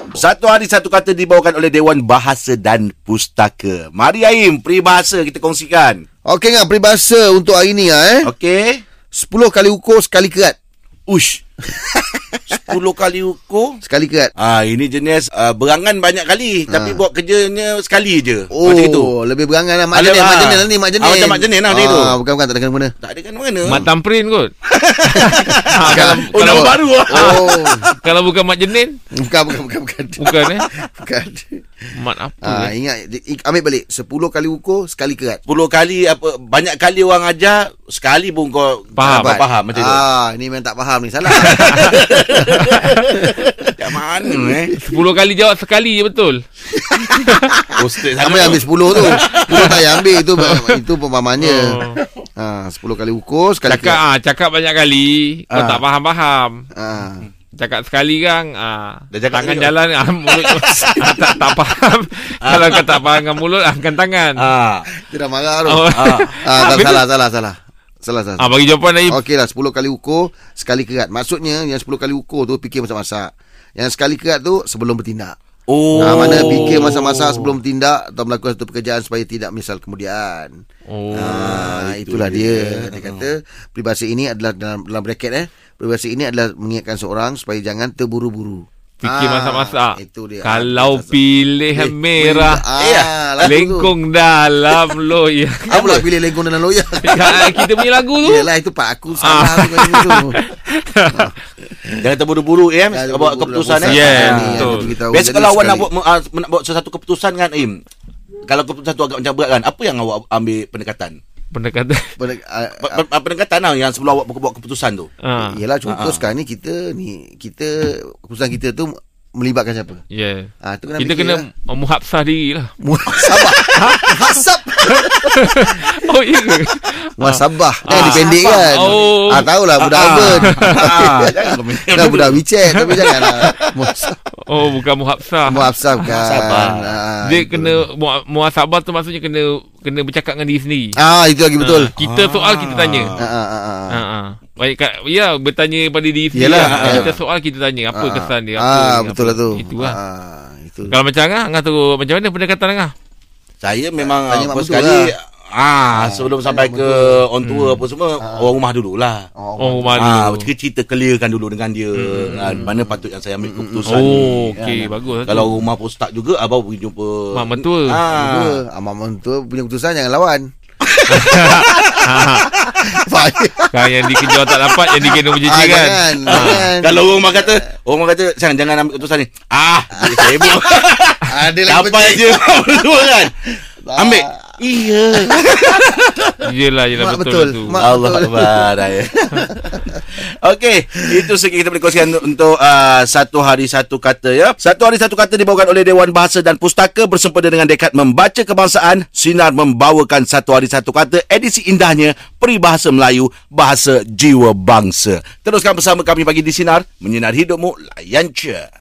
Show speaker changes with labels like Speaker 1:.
Speaker 1: Satu hari satu kata dibawakan oleh Dewan Bahasa dan Pustaka. Mari Aim, peribahasa kita kongsikan.
Speaker 2: Okey ngah peribahasa untuk hari ni ah eh.
Speaker 1: Okey.
Speaker 2: 10 kali ukur sekali kerat.
Speaker 1: Ush. 10 kali ukur.
Speaker 2: Sekali kerat.
Speaker 1: Ah ini jenis uh, berangan banyak kali ha. tapi buat kerjanya sekali je.
Speaker 2: Ah. Oh,
Speaker 1: Macam itu.
Speaker 2: lebih berangan lah. Mak
Speaker 1: Ada
Speaker 2: jenis,
Speaker 1: lah.
Speaker 2: mak jenis lah ni, mak jenis.
Speaker 1: Ah, macam mak jenis lah, macam itu.
Speaker 2: Bukan, bukan, tak ada kena-mengena.
Speaker 1: Tak ada kan mana?
Speaker 2: Hmm.
Speaker 3: Mat Tamrin kot
Speaker 2: Ah, kalau,
Speaker 1: oh, nama baru ah.
Speaker 2: Oh,
Speaker 3: Kalau bukan Mat Jenin
Speaker 2: bukan, bukan, bukan, bukan.
Speaker 3: Bukan eh
Speaker 2: Bukan.
Speaker 3: Mat apa
Speaker 2: Ah,
Speaker 3: eh?
Speaker 2: ingat, di- ik- ambil balik. 10 kali ukur, sekali kerat.
Speaker 1: 10 kali apa banyak kali orang ajar sekali pun kau
Speaker 3: Faham.
Speaker 1: tak faham macam tu.
Speaker 2: Ah, ni memang tak faham ni. Salah.
Speaker 1: Macam mana eh?
Speaker 3: 10 kali jawab sekali je betul
Speaker 1: Oh, straight
Speaker 2: Kamu yang ambil 10 tu. 10 tak payah ambil. Itu, itu pemahamannya.
Speaker 1: Oh.
Speaker 2: Ah, 10 kali ukur, sekali
Speaker 3: Cakap
Speaker 2: kerat.
Speaker 3: ah, cakap banyak kali Kau
Speaker 2: Ah.
Speaker 3: tak faham-faham
Speaker 2: Ah.
Speaker 3: Cakap sekali kan ah,
Speaker 1: Dah cakap
Speaker 3: Tangan
Speaker 1: sekali
Speaker 3: jalan ah, mulut, ah, tak, tak faham
Speaker 2: Ah.
Speaker 3: Kalau kau tak faham dengan mulut Angkat tangan
Speaker 1: Ah.
Speaker 2: Dia dah marah tu.
Speaker 3: Oh.
Speaker 2: Ah,
Speaker 3: Ah,
Speaker 2: tak,
Speaker 3: betul.
Speaker 2: salah, salah, salah. Salah, salah.
Speaker 3: ah, Bagi jawapan lagi
Speaker 2: Okey lah 10 kali ukur Sekali kerat Maksudnya Yang 10 kali ukur tu Fikir masak-masak Yang sekali kerat tu Sebelum bertindak
Speaker 1: Oh.
Speaker 2: oh. ha, Mana fikir masak-masak Sebelum bertindak Atau melakukan satu pekerjaan Supaya tidak misal kemudian
Speaker 3: oh.
Speaker 2: ha, Itulah dia Dia kata Peribahasa ini adalah Dalam, dalam bracket eh Peribahasa ini adalah Mengingatkan seorang Supaya jangan terburu-buru Ah,
Speaker 3: Fikir masak-masak
Speaker 2: Itu dia
Speaker 3: Kalau
Speaker 2: Masak-masak.
Speaker 3: pilihan merah
Speaker 2: ah,
Speaker 1: Eh,
Speaker 2: lagu tu.
Speaker 3: Lengkung dalam loyang
Speaker 2: Apa pula pilih lengkung dalam loyak
Speaker 3: Ah, Kita punya lagu tu Ah.
Speaker 2: Yelah itu pak aku salah tu kan itu.
Speaker 1: Jangan terburu-buru ya
Speaker 2: Jangan
Speaker 1: Buat
Speaker 2: terburu-buru
Speaker 1: keputusan
Speaker 2: lah,
Speaker 1: eh.
Speaker 3: bosan. Yeah,
Speaker 1: Ah.
Speaker 3: betul.
Speaker 2: yang perlu kita tahu.
Speaker 1: Biasa
Speaker 2: Jadi
Speaker 1: kalau awak nak
Speaker 2: sekali-
Speaker 1: buat me- ah, nak buat sesuatu keputusan kan Im. Kalau keputusan tu agak macam berat kan, apa yang awak ambil pendekatan?
Speaker 3: Pendekatan
Speaker 2: Ber- ah,
Speaker 1: Pe- pe- Pendekatan lah yang sebelum awak buat keputusan tu.
Speaker 3: ah.
Speaker 2: Yelah contoh
Speaker 1: Ah, ah.
Speaker 2: sekarang ni kita ni kita keputusan kita tu melibatkan siapa?
Speaker 3: Yeah.
Speaker 2: Ah tu kena
Speaker 3: Kita
Speaker 2: fikir
Speaker 3: kena
Speaker 2: lah.
Speaker 3: lah. muhasabah diri lah.
Speaker 2: muhasabah. Hasab.
Speaker 3: Oh iya ke?
Speaker 2: Muhasabah. Dah
Speaker 3: Ah.
Speaker 2: dipendek kan.
Speaker 3: Oh.
Speaker 2: Ah tahulah budak
Speaker 1: Ah, ah.
Speaker 2: urban.
Speaker 1: Ah, jangan kau main.
Speaker 2: Dah budak WeChat tapi janganlah. Muhasab-
Speaker 3: Oh bukan muhasabah.
Speaker 2: Muhasab kan.
Speaker 1: Muhasabah.
Speaker 2: Ah,
Speaker 3: Dia
Speaker 2: itu.
Speaker 3: kena mu- muhasabah tu maksudnya kena kena bercakap dengan diri sendiri.
Speaker 2: Ah itu lagi betul.
Speaker 3: Ah, kita soal kita tanya.
Speaker 2: Ah ah ah. ah.
Speaker 3: Ha ah. Baik Kak, ya bertanya pada diri sendiri.
Speaker 2: Yelah,
Speaker 3: lah.
Speaker 2: ah.
Speaker 3: Kita soal kita tanya apa
Speaker 2: Ah, ah.
Speaker 3: kesan dia, apa
Speaker 2: Ah
Speaker 3: ni,
Speaker 2: betul
Speaker 3: apa.
Speaker 2: lah tu.
Speaker 3: Itu lah.
Speaker 2: Ah itu.
Speaker 3: Kalau macam Angah, Angah tu macam mana pendekatan Angah?
Speaker 1: Saya memang
Speaker 2: Tanya
Speaker 1: ah,
Speaker 2: mak
Speaker 1: first
Speaker 2: mentua
Speaker 1: sekali ah sebelum sampai ke orang tua apa semua orang rumah dululah.
Speaker 3: Oh, rumah
Speaker 1: Ah,
Speaker 3: dulu.
Speaker 1: cerita clearkan dulu dengan dia ah, mana patut yang saya ambil keputusan.
Speaker 3: Oh, okey,
Speaker 1: Ah,
Speaker 3: bagus lah tu.
Speaker 1: Kalau rumah postak juga abang pergi jumpa
Speaker 3: Mak mentua.
Speaker 1: Ah.
Speaker 2: Tua. Ah, mak mentua punya keputusan jangan lawan. Faham?
Speaker 3: Kan yang dikejar tak dapat, yang dikena
Speaker 2: Ah,
Speaker 3: berjejer kan?
Speaker 2: jangan, jangan.
Speaker 1: Ah, Kalau orang rumah kata Orang rumah kata Sang jangan ambil keputusan ni Ah dia Sibuk
Speaker 2: Ada lagi
Speaker 1: Dapat
Speaker 2: penting.
Speaker 1: je Berdua kan Ambil Iya
Speaker 3: Yelah, yelah
Speaker 2: Mak
Speaker 3: betul,
Speaker 2: betul.
Speaker 3: betul. tu.
Speaker 2: Mak-
Speaker 1: Allah
Speaker 2: betul.
Speaker 1: Akbar ayah. Okey Itu sedikit kita boleh kongsikan Untuk uh, Satu hari satu kata ya Satu hari satu kata Dibawakan oleh Dewan Bahasa dan Pustaka Bersempena dengan dekat Membaca Kebangsaan Sinar membawakan Satu hari satu kata Edisi indahnya Peribahasa Melayu Bahasa Jiwa Bangsa Teruskan bersama kami pagi di Sinar Menyinar hidupmu Layan cer